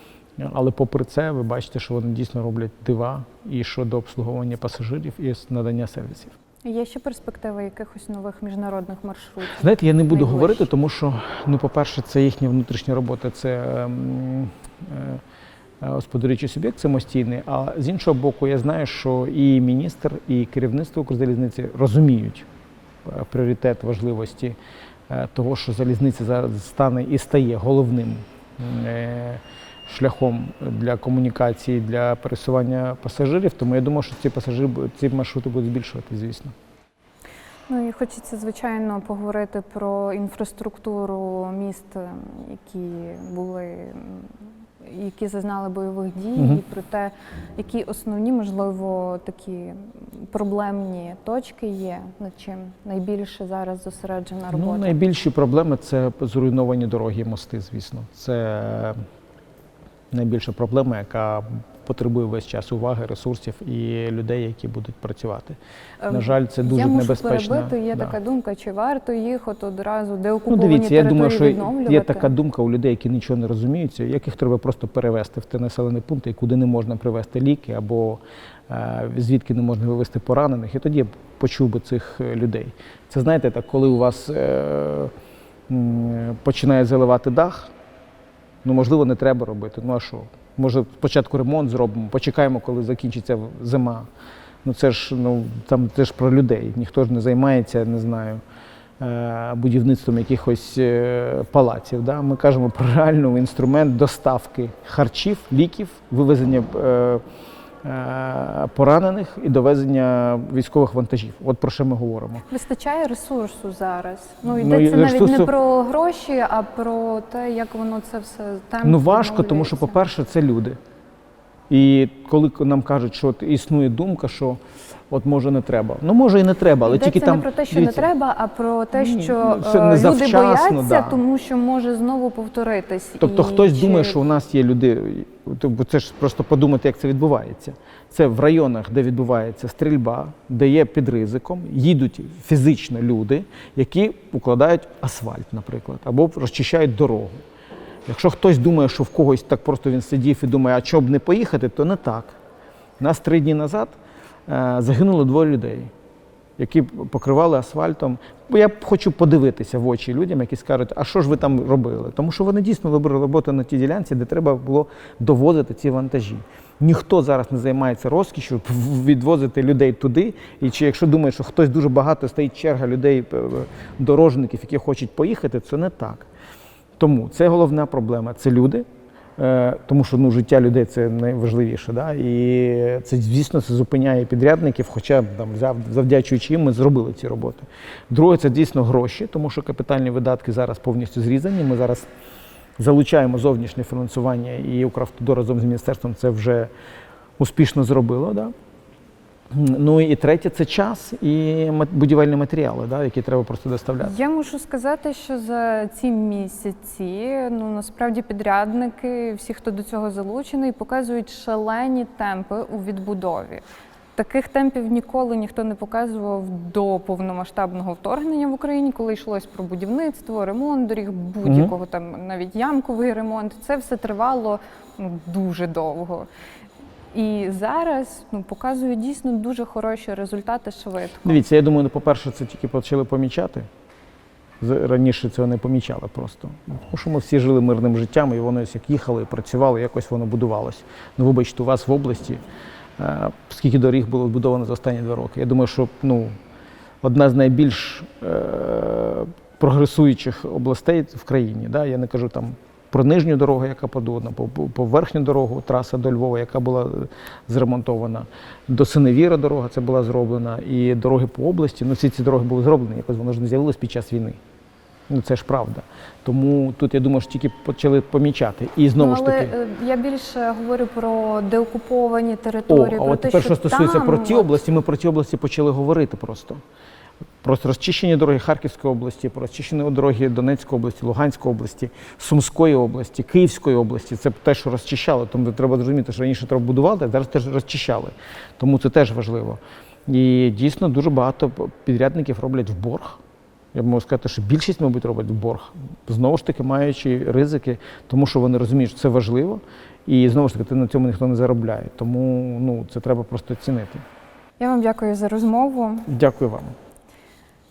Але попри це, ви бачите, що вони дійсно роблять дива і щодо обслуговування пасажирів і надання сервісів. Є ще перспективи якихось нових міжнародних маршрутів? Знаєте, я не буду Найближче. говорити, тому що, ну, по-перше, це їхня внутрішня робота, це ем, е, е, господарюючий суб'єкт самостійний. А з іншого боку, я знаю, що і міністр, і керівництво Укрзалізниці розуміють е, пріоритет важливості е, того, що залізниця зараз стане і стає головним е, шляхом для комунікації, для пересування пасажирів. Тому я думаю, що ці пасажири ці маршрути будуть збільшувати, звісно. Ну і хочеться, звичайно, поговорити про інфраструктуру міст, які були, які зазнали бойових дій, Мгм. і про те, які основні, можливо, такі проблемні точки є, над чим найбільше зараз зосереджена робота. Ну, найбільші проблеми це зруйновані дороги мости, звісно. Це найбільша проблема, яка потребує весь час уваги, ресурсів і людей, які будуть працювати. На жаль, це дуже Ем, я можу небезпечно. перебити, є Да. така думка, чи варто їх от одразу Ну, деокуповані дивіться, я думаю, що відновлювати? є така думка у людей, які нічого не розуміються, яких треба просто перевести в той населений пункт, і куди не можна привезти ліки, або е, звідки не можна вивезти поранених. І тоді я почув би цих е, людей. Це знаєте, так, коли у вас е, починає заливати дах, ну можливо, не треба робити. Ну а що? Може, спочатку ремонт зробимо, почекаємо, коли закінчиться зима. Ну це ж ну там це ж про людей. Ніхто ж не займається, не знаю, е, будівництвом якихось е, палаців. Да? Ми кажемо про реальний інструмент доставки харчів, ліків, вивезення е, поранених і довезення військових вантажів. От про що ми говоримо. Вистачає ресурсу зараз. Ну Ну, йдеться і навіть не про гроші, а про те, як воно це все там. Ну важко, тому що, по-перше, це люди. І коли нам кажуть, що існує думка, що от може не треба. Ну може і не треба, але Йдеться тільки там не про те, що дивіться, не треба, а про те, що ну, це е, не люди завчасно, бояться, да. тому що може знову повторитись. Тобто І хтось чи- думає, що у нас є люди, бо це ж просто подумати, як це відбувається. Це в районах, де відбувається стрільба, де є під ризиком, їдуть фізично люди, які укладають асфальт, наприклад, або розчищають дорогу. Якщо хтось думає, що в когось так просто він сидів і думає, а чого б не поїхати, то не так. Нас три дні назад е, загинуло двоє людей, які покривали асфальтом. Я хочу подивитися в очі людям, які скажуть, а що ж ви там робили? Тому що вони дійсно вибрали роботу на тій ділянці, де треба було довозити ці вантажі. Ніхто зараз не займається розкішю відвозити людей туди. І чи якщо думає, що хтось дуже багато стоїть черга людей, е, дорожників, які хочуть поїхати, це не так. Тому це головна проблема. Це люди, е, тому що ну, життя людей це найважливіше. Да? І це, звісно, це зупиняє підрядників, хоча там, зав- завдячуючи їм ми зробили ці роботи. Друге, це дійсно гроші, тому що капітальні видатки зараз повністю зрізані. Ми зараз залучаємо зовнішнє фінансування, і Укравтодор разом з міністерством це вже успішно зробило. Да? Ну і третє це час і будівельні матеріали, да, які треба просто доставляти. Я мушу сказати, що за ці місяці ну насправді підрядники, всі, хто до цього залучений, показують шалені темпи у відбудові. Таких темпів ніколи ніхто не показував до повномасштабного вторгнення в Україні, коли йшлось про будівництво, ремонт доріг, будь-якого там навіть ямковий ремонт. Це все тривало ну, дуже довго. І зараз ну, показують дійсно дуже хороші результати швидко. Дивіться, я думаю, ну, по-перше, це тільки почали помічати. Раніше цього не помічали просто. Тому що ми всі жили мирним життям, і воно як їхали, працювали, якось воно будувалося. Ну, вибачте, у вас в області, е, скільки доріг було збудовано за останні два роки. Я думаю, що ну, одна з найбільш е, прогресуючих областей в країні. Да? Я не кажу там про нижню дорогу, яка подобна, по, по- верхню дорогу, траса до Львова, яка була е, зремонтована, до Синевіра дорога це була зроблена, і дороги по області. Ну, всі ці дороги були зроблені, якось воно ж не з'явилось під час війни. Ну це ж правда. Тому тут я думаю, що тільки почали помічати. І знову ну, ж таки. е, я більше говорю про деокуповані О, території. а про от те, тепер що що стосується там, про ті області, ми про ті області почали говорити просто. Про розчищення дороги Харківської області, про розчищення дороги Донецької області, Луганської області, Сумської області, Київської області. Це те, що розчищали. Тому треба зрозуміти, що раніше треба будувати, а зараз теж розчищали. Тому це теж важливо. І дійсно дуже багато підрядників роблять в борг. Я б можу сказати, що більшість, мабуть, робить в борг, знову ж таки маючи ризики, тому що вони розуміють, що це важливо, і знову ж таки ти на цьому ніхто не заробляє. Тому ну, це треба просто цінити. Я вам дякую за розмову. Дякую вам.